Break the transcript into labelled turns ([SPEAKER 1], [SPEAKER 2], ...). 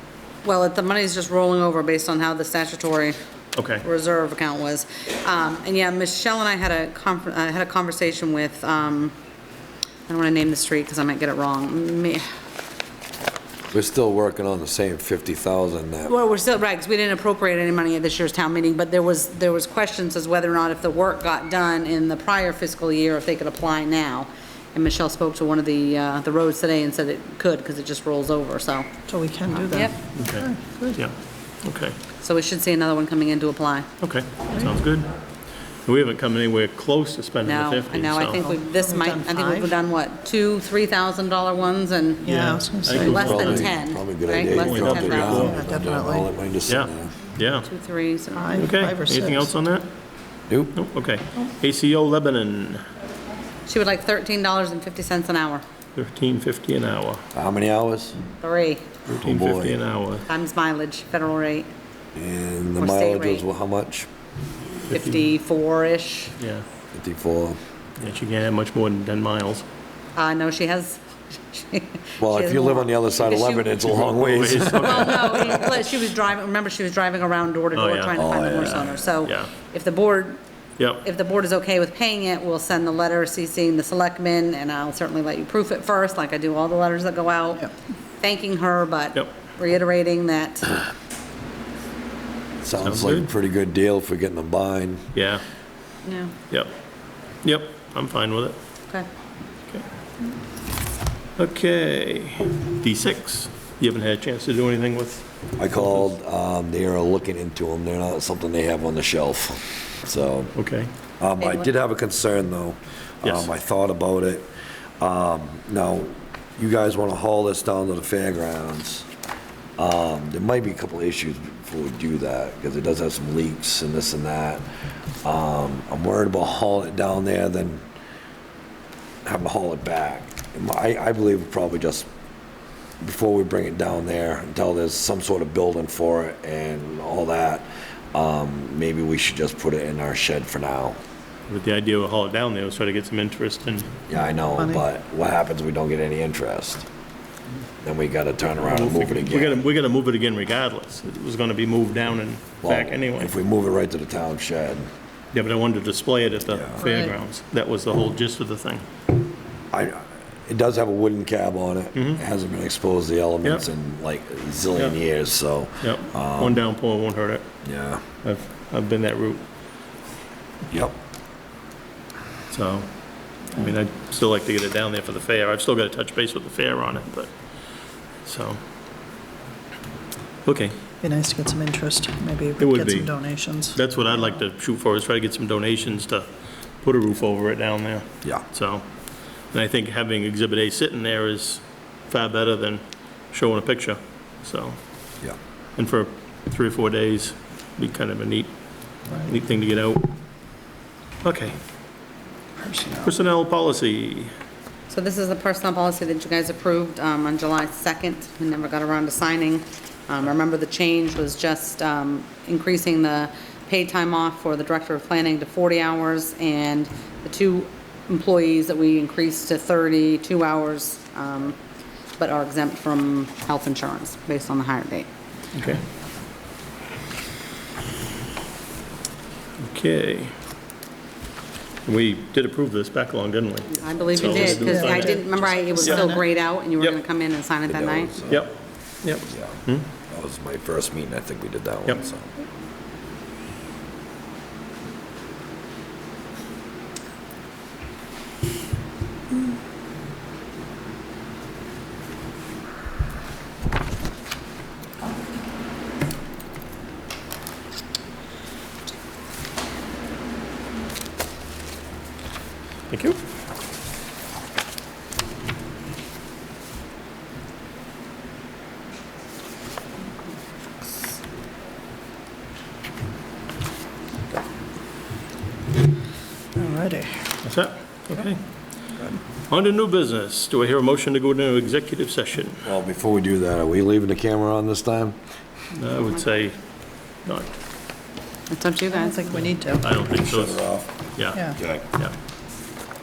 [SPEAKER 1] Well, if the money's just rolling over based on how the statutory
[SPEAKER 2] Okay,
[SPEAKER 1] reserve account was. Um, And yeah, Michelle and I had a, conf- I had a conversation with, um, I don't want to name the street because I might get it wrong. Me-
[SPEAKER 3] We're still working on the same 50,000 that,
[SPEAKER 1] Well, we're still, right, because we didn't appropriate any money at this year's town meeting, but there was, there was questions as whether or not if the work got done in the prior fiscal year, if they could apply now. And Michelle spoke to one of the, uh, the roads today and said it could because it just rolls over, so.
[SPEAKER 4] So we can do that.
[SPEAKER 1] Yep,
[SPEAKER 2] okay,
[SPEAKER 1] Ah,
[SPEAKER 2] yeah, okay,
[SPEAKER 1] so we should see another one coming in to apply.
[SPEAKER 2] okay, sounds good. We haven't come anywhere close to spending the
[SPEAKER 1] No, I
[SPEAKER 2] fifty,
[SPEAKER 1] know, I
[SPEAKER 2] so-
[SPEAKER 1] think we've, this
[SPEAKER 4] We've
[SPEAKER 1] might,
[SPEAKER 4] done
[SPEAKER 1] I think we've
[SPEAKER 4] five.
[SPEAKER 1] done what, two, $3,000 ones and
[SPEAKER 4] Yeah, I was gonna
[SPEAKER 2] I
[SPEAKER 4] say.
[SPEAKER 2] think
[SPEAKER 1] Less than
[SPEAKER 3] probably,
[SPEAKER 1] 10,
[SPEAKER 3] probably a good
[SPEAKER 1] right?
[SPEAKER 3] idea.
[SPEAKER 1] Less
[SPEAKER 2] than 10,000.
[SPEAKER 4] Yeah,
[SPEAKER 3] All that
[SPEAKER 4] definitely.
[SPEAKER 3] money just sitting
[SPEAKER 2] Yeah,
[SPEAKER 3] there.
[SPEAKER 2] yeah,
[SPEAKER 1] two threes. and-
[SPEAKER 4] Five,
[SPEAKER 2] okay,
[SPEAKER 4] five or six.
[SPEAKER 2] anything else on that?
[SPEAKER 3] Nope.
[SPEAKER 2] Nope, okay.
[SPEAKER 1] Oh.
[SPEAKER 2] ACO Lebanon,
[SPEAKER 1] She would like $13.50 an hour,
[SPEAKER 2] thirteen fifty an hour,
[SPEAKER 3] How many hours?
[SPEAKER 1] three,
[SPEAKER 2] thirteen fifty an hour,
[SPEAKER 1] times mileage, federal rate,
[SPEAKER 3] And the
[SPEAKER 1] Or state
[SPEAKER 3] mileage was,
[SPEAKER 1] rate.
[SPEAKER 3] well, how much?
[SPEAKER 1] 54-ish.
[SPEAKER 2] yeah.
[SPEAKER 3] 54.
[SPEAKER 2] Yeah, she can't have much more than ten miles.
[SPEAKER 1] Uh, no, she has. she-
[SPEAKER 3] Well,
[SPEAKER 1] she
[SPEAKER 3] if
[SPEAKER 1] has
[SPEAKER 3] you live
[SPEAKER 1] more.
[SPEAKER 3] on the other side of
[SPEAKER 1] Because she-
[SPEAKER 3] Lebanon, it's a long ways.
[SPEAKER 1] Well, no, he- but she was driving, remember, she was driving around door to
[SPEAKER 2] Oh,
[SPEAKER 1] door
[SPEAKER 2] yeah.
[SPEAKER 1] trying to find a horse owner. So
[SPEAKER 2] Yeah.
[SPEAKER 1] if the board,
[SPEAKER 2] Yep,
[SPEAKER 1] if the board is okay with paying it, we'll send the letter CCing the selectmen, and I'll certainly let you proof it first, like I do all the letters that go out,
[SPEAKER 4] Yep.
[SPEAKER 1] thanking her, but
[SPEAKER 2] Yep.
[SPEAKER 1] reiterating that,
[SPEAKER 3] Sounds
[SPEAKER 2] Sounds
[SPEAKER 3] like a
[SPEAKER 2] good.
[SPEAKER 3] pretty good deal for getting them buying.
[SPEAKER 2] yeah,
[SPEAKER 1] you know,
[SPEAKER 2] yep, yep, I'm fine with it.
[SPEAKER 1] okay.
[SPEAKER 2] Okay, D6, you haven't had a chance to do anything with,
[SPEAKER 3] I called, um, they are looking into them. They're not something they have on the shelf. So,
[SPEAKER 2] okay,
[SPEAKER 3] um, I
[SPEAKER 1] Anyone?
[SPEAKER 3] did have a concern though.
[SPEAKER 2] Yes.
[SPEAKER 3] Um, I thought about it. Um, now, you guys want to haul this down to the fairgrounds. Um, there might be a couple of issues before we do that because it does have some leaks and this and that. Um, I'm worried about hauling it down there, then having to haul it back. And I, I believe we probably just before we bring it down there, until there's some sort of building for it and all that, um, maybe we should just put it in our shed for now.
[SPEAKER 2] with the idea of haul it down there, was try to get some interest and
[SPEAKER 3] Yeah, I know,
[SPEAKER 4] Money.
[SPEAKER 3] but what happens if we don't get any interest? Then we gotta turn around and move it
[SPEAKER 2] We gotta,
[SPEAKER 3] again.
[SPEAKER 2] we gotta move it again regardless, it was gonna be moved down and
[SPEAKER 3] Well,
[SPEAKER 2] back anyway.
[SPEAKER 3] If we move it right to the town shed,
[SPEAKER 2] Yeah, but I wanted to display it at the
[SPEAKER 3] Yeah.
[SPEAKER 2] fairgrounds, that was the whole gist of the thing.
[SPEAKER 3] I, it does have a wooden cab on it. It hasn't been exposed to the elements
[SPEAKER 2] Mm-hmm. Yep.
[SPEAKER 3] in like a
[SPEAKER 2] Yep.
[SPEAKER 3] zillion years, so,
[SPEAKER 2] Yep,
[SPEAKER 3] Um,
[SPEAKER 2] one downpour won't hurt it,
[SPEAKER 3] yeah,
[SPEAKER 2] I've, I've been that route,
[SPEAKER 3] yep.
[SPEAKER 2] so, I mean, I'd still like to get it down there for the fair, I've still gotta touch base with the fair on it, but, so. Okay,
[SPEAKER 4] Be nice to get some interest, maybe
[SPEAKER 2] It would
[SPEAKER 4] get
[SPEAKER 2] be.
[SPEAKER 4] some donations.
[SPEAKER 2] That's what I'd like to shoot for, is try to get some donations to put a roof over it down there.
[SPEAKER 3] Yeah.
[SPEAKER 2] So, and I think having Exhibit A sitting there is far better than showing a picture, so.
[SPEAKER 3] Yeah.
[SPEAKER 2] And for three or four days, be kind of a neat, neat thing to get out. Okay,
[SPEAKER 4] Personnel.
[SPEAKER 2] personnel policy,
[SPEAKER 1] So this is the personnel policy that you guys approved um, on July 2nd, we never got around to signing. Um, Remember, the change was just um, increasing the paid time off for the Director of Planning to 40 hours, and the two employees that we increased to 32 hours, um, but are exempt from health insurance based on the hire date.
[SPEAKER 2] okay. Okay. We did approve this back along, didn't we?
[SPEAKER 1] I believe
[SPEAKER 2] So
[SPEAKER 1] you
[SPEAKER 2] let's
[SPEAKER 1] did,
[SPEAKER 2] do
[SPEAKER 1] because
[SPEAKER 2] that.
[SPEAKER 1] I didn't, remember, I- it was
[SPEAKER 4] Sign
[SPEAKER 1] still
[SPEAKER 4] it.
[SPEAKER 1] grayed out, and you were
[SPEAKER 2] Yep.
[SPEAKER 1] going to come in and sign it that night?
[SPEAKER 3] So,
[SPEAKER 2] Yep, yep.
[SPEAKER 3] uh, Yeah. That was my first meeting, I think we did that one,
[SPEAKER 2] Yep.
[SPEAKER 3] so.
[SPEAKER 2] Thank you.
[SPEAKER 4] Alrighty.
[SPEAKER 2] That's it? Okay. On to new business. Do I hear a motion to go into executive session?
[SPEAKER 3] Well, before we do that, are we leaving the camera on this time?
[SPEAKER 2] I would say not.
[SPEAKER 1] That's up to you
[SPEAKER 4] I don't
[SPEAKER 1] guys,
[SPEAKER 4] think we need to.
[SPEAKER 2] I don't think so. Yeah,
[SPEAKER 4] Yeah.
[SPEAKER 3] Okay.
[SPEAKER 2] yeah.